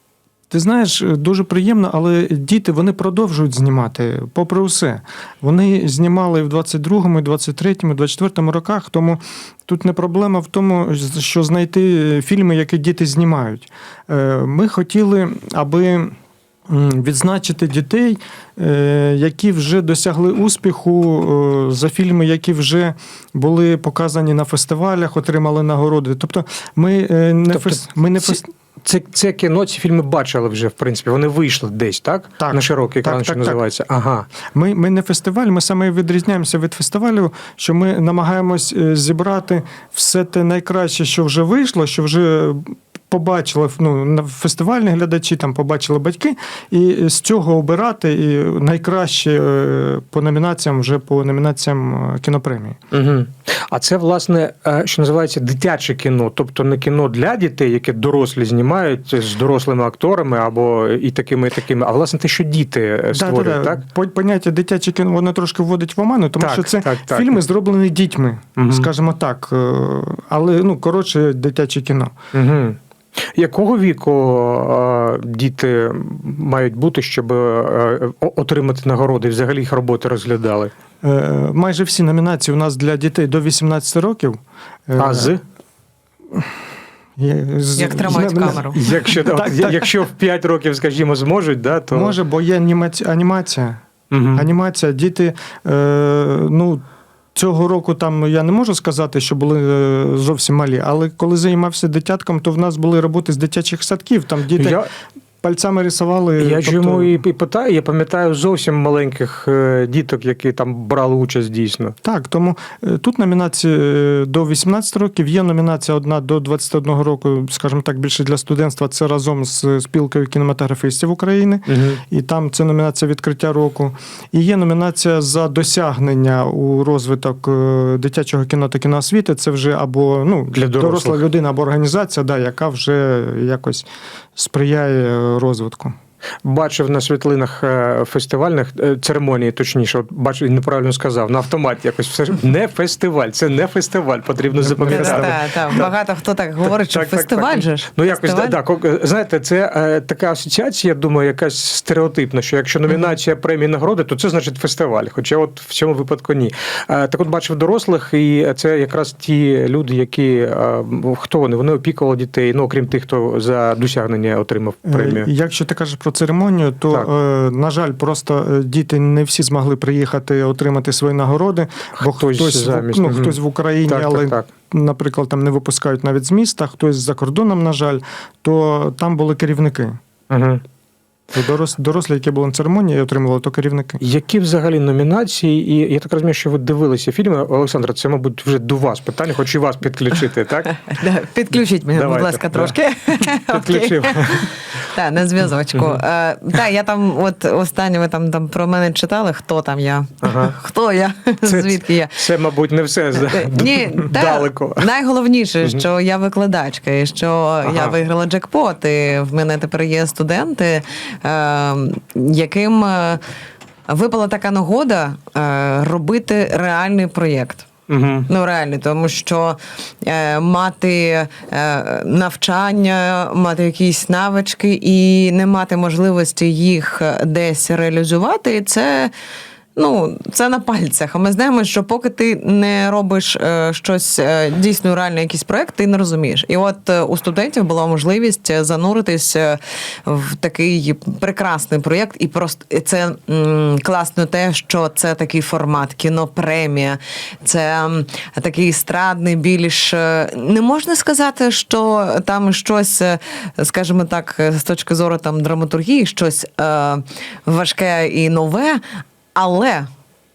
ти знаєш, дуже приємно, але діти вони продовжують знімати, попри усе. Вони знімали в 22-му, і 23-му, 24-му роках, тому тут не проблема в тому, що знайти фільми, які діти знімають. Е, Ми хотіли, аби. Відзначити дітей, е, які вже досягли успіху е, за фільми, які вже були показані на фестивалях, отримали нагороди. Тобто, ми е, не Тобто фес- ми не ці- фес- Це, це кіно, ці фільми бачили вже, в принципі. Вони вийшли десь, так? Так. На широкий екран, Так, що так, так. називається. Ага. Ми, ми не фестиваль, ми саме відрізняємося від фестивалю, що ми намагаємось е, зібрати все те найкраще, що вже вийшло, що вже. Побачили ну, на фестивальні глядачі, там побачили батьки, і з цього обирати і найкраще е, по номінаціям, вже по номінаціям е, кінопремії. Угу. А це, власне, е, що називається дитяче кіно, тобто не кіно для дітей, яке дорослі знімають з дорослими акторами або і такими, і такими, а власне те, що діти створюють, так? По- Поняття дитяче кіно воно трошки вводить в оману, тому Так, що це так, так. фільми зроблені дітьми, Мгм. скажімо так. Але ну, коротше, дитяче кіно. Угу. Якого віку е, діти мають бути, щоб е, отримати нагороди і взагалі їх роботи розглядали? Е, Майже всі номінації у нас для дітей до 18 років. А з? з- Як тримають з- камеру. Якщо, Так, от, так. якщо в 5 років, скажімо, зможуть, да, то Може, бо є анімація. Мгм. Анімація, діти, е, ну. Цього року там я не можу сказати, що були е, зовсім малі, але коли займався дитятком, то в нас були роботи з дитячих садків. Там діти Я, пальцями рисували. я тобто- чому і, питаю, я пам'ятаю зовсім маленьких е, діток, які там брали участь дійсно. Так, тому е, тут номінації е, до 18 років, є номінація одна до 21 року, скажімо так, більше для студентства. Це разом з спілкою кінематографістів України. І там це номінація відкриття року. І є номінація за досягнення у розвиток дитячого кіно та кіноосвіти. Це вже або ну, Для доросла людина, або організація, да, яка вже якось сприяє е, розвитку. Бачив на світлинах е, фестивальних е, церемонії, точніше, от бачив, неправильно сказав, на автоматі якось все ж не фестиваль, це не фестиваль, потрібно запам'ятати. Так, так, багато хто так говорить, що фестиваль же ж. Ну, якось так. Знаєте, це е, така асоціація, я думаю, якась стереотипна, що якщо номінація премії нагороди, то це значить фестиваль. Хоча от в цьому випадку ні. Так от бачив дорослих, і це якраз ті люди, які хто вони? Вони опікували дітей, ну окрім тих, хто за досягнення отримав премію. Якщо ти кажеш про церемонію, то, Так. е, на жаль, просто е, діти не всі змогли приїхати отримати свої нагороди, бо Хтось хтось, замість, в, ну, хтось в Україні, Так, так, але, так. наприклад, там не випускають навіть з міста, хтось за кордоном, на жаль, то там були керівники. Угу. То дорос, дорослі, які були на церемонії, отримували то керівники. Які взагалі номінації? І я так розумію, що ви дивилися фільми. Олександра, це, мабуть, вже до вас питання, хочу і вас підключити, так? Да, Підключіть мене, будь ласка, трошки. Підключив. Так, на зв'язочку. Е, Так, я там, от останнє ви там, там про мене читали, хто там я? Хто я? Звідки я? Це, мабуть, не все з- Е, Ні, далеко. найголовніше, що я викладачка, і що я виграла джекпот, і в мене тепер є студенти, яким е, випала така нагода е, робити реальний проєкт. Угу. Ну, реально, тому що е, мати е, навчання, мати якісь навички і не мати можливості їх десь реалізувати, це. Ну, це на пальцях. А ми знаємо, що поки ти не робиш е, щось е, дійсно реально, якийсь проект, ти не розумієш. І от е, у студентів була можливість зануритись е, в такий прекрасний проєкт, і просто це м, класно те, що це такий формат кінопремія, це такий естрадний, більш не можна сказати, що там щось, скажімо так, з точки зору там драматургії, щось е, важке і нове. Але